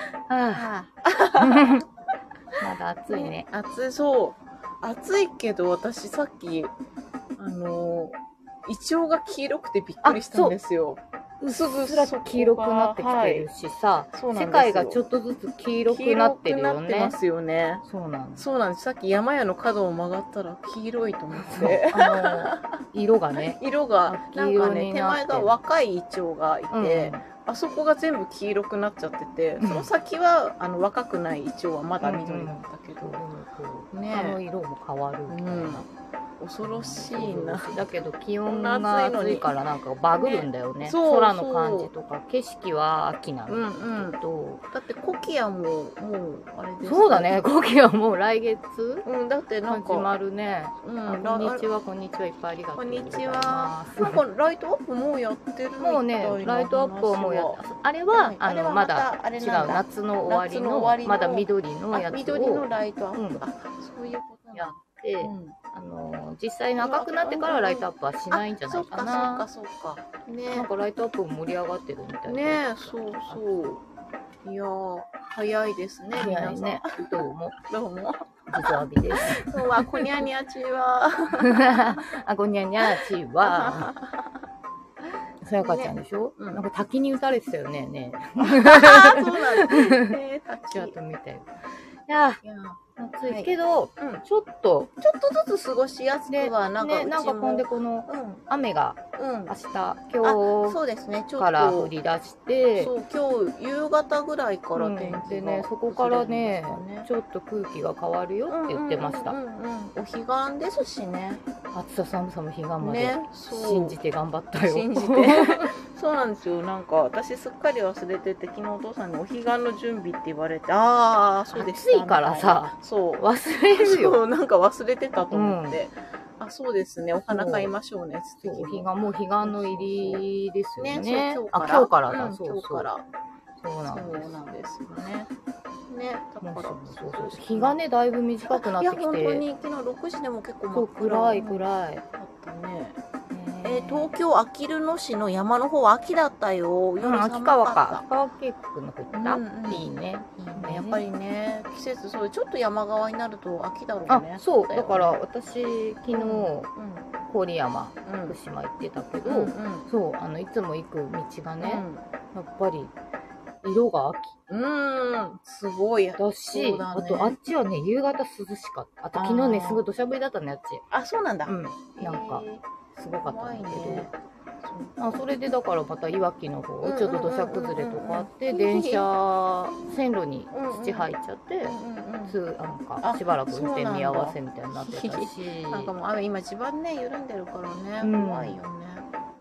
あああ まだ暑いね。暑い、そう。暑いけど、私さっき、あのー、胃腸が黄色くてびっくりしたんですよ。すぐすらそこが黄色くなってきてるしさ、そうなんです世よ界がちょっとずつ黄色くなってるよ黄色くなっねてま。すよね。そうなんです。そうなんです。さっき山屋の角を曲がったら黄色いと思って。あの色が ね。色が、あなんか黄色ね、に手なって前るが若いイチョウがいて、うん、あそこが全部黄色くなっちゃってて、うんその先はあの若くないイチョウはまだ緑だったけど、ねあの色も変わるみたいな。うん恐ろしいな。だけど気温が暑いからなんかバグるんだよねねそう空の感じとか景色は秋なうんだんうんけ。ど、だってコキアももうあれですそうだね 後期はもう来月うんだってなん始かまるねうあんこんにちははこんにちはいっぱいありがとうこんにちははなんかライトアップもうやってるみたいなもうねライトアップをもうやったあれは、はいああれのはままだたあれ違うなんだ夏の終わりの夏の終わりのまだ緑のやあつを緑のライトアップ、うんあそういうことなんやだって、うんあの実際の赤くなってからライトアップはしないんじゃないかなあそうかそうかそうかねなんかライトアップも盛り上がってるみたいねでえそうそういやー早いですね早いね。どうも、皆さんどうも実はび です。今日はこにゃにゃちはあ、ごにゃにゃちー は、さやかちゃんでしょ、ねうんなんか滝に打たれてたよね、ねえ。あーそうなんですねタッ ちチょっと見て。いやいやー、暑いけど、うんちょっと、ちょっとずつ過ごしやすくね、はなんか、ね、なんか今んでこのう雨がんうん明日、今日そうですねちょっとから降り出して、そう今日夕方ぐらいからうん天気でが、ね、そこからね崩れるんですかねちょっと空気が変わるよって言ってました。うんうんうんうんお彼岸ですしね暑さ寒さも彼岸まで、ねそう信じて頑張ったよ。信じて そうなんですよなんか私すっかり忘れてて昨日お父さんにお彼岸の準備って言われてああそうです暑いからさそう 忘れるよ。そう なんか忘れてたと思って、あそうですねお花買いましょうねつってそう、彼岸、もう彼岸の入りですよね。ねそうあ、今日からだ、うんそうそう。今日からそうなんそうです。なんですよねねだかもらうそうそうそう日がね、だいぶ短くなってきいや本当て、に昨日6時でも結構そ真うっ暗いだ暗い。ったねえーね東京あきる野市の山の方は秋だったよ夜うん、寒かった、秋川か。秋川渓谷の方だ、うんうんいいね。いいね。やっぱりね季節そうちょっと山側になると秋だろうねあ、そう。だだよから私、昨日、うん郡山、うん福島行ってたけど、うんうんそう、あの、いつも行く道がね、やっぱり、色が秋うんうんすごいだし、そうだあねとあっちはね、夕方涼しかった。あと昨日ねあ、ーすごい土砂降りだったね、あっち。あそうなんだ、うん、なんかえーすごかった怖いんだねけど、そうあそれでだからまたいわきのうん方うんうんちょっと土砂崩れとかあって、うん電車線路に土入っちゃって、うんうんつなんかあしばらく運転見合わせみたいになってたしうん なんかもう雨今地盤ね緩んでるからね、うん怖いよね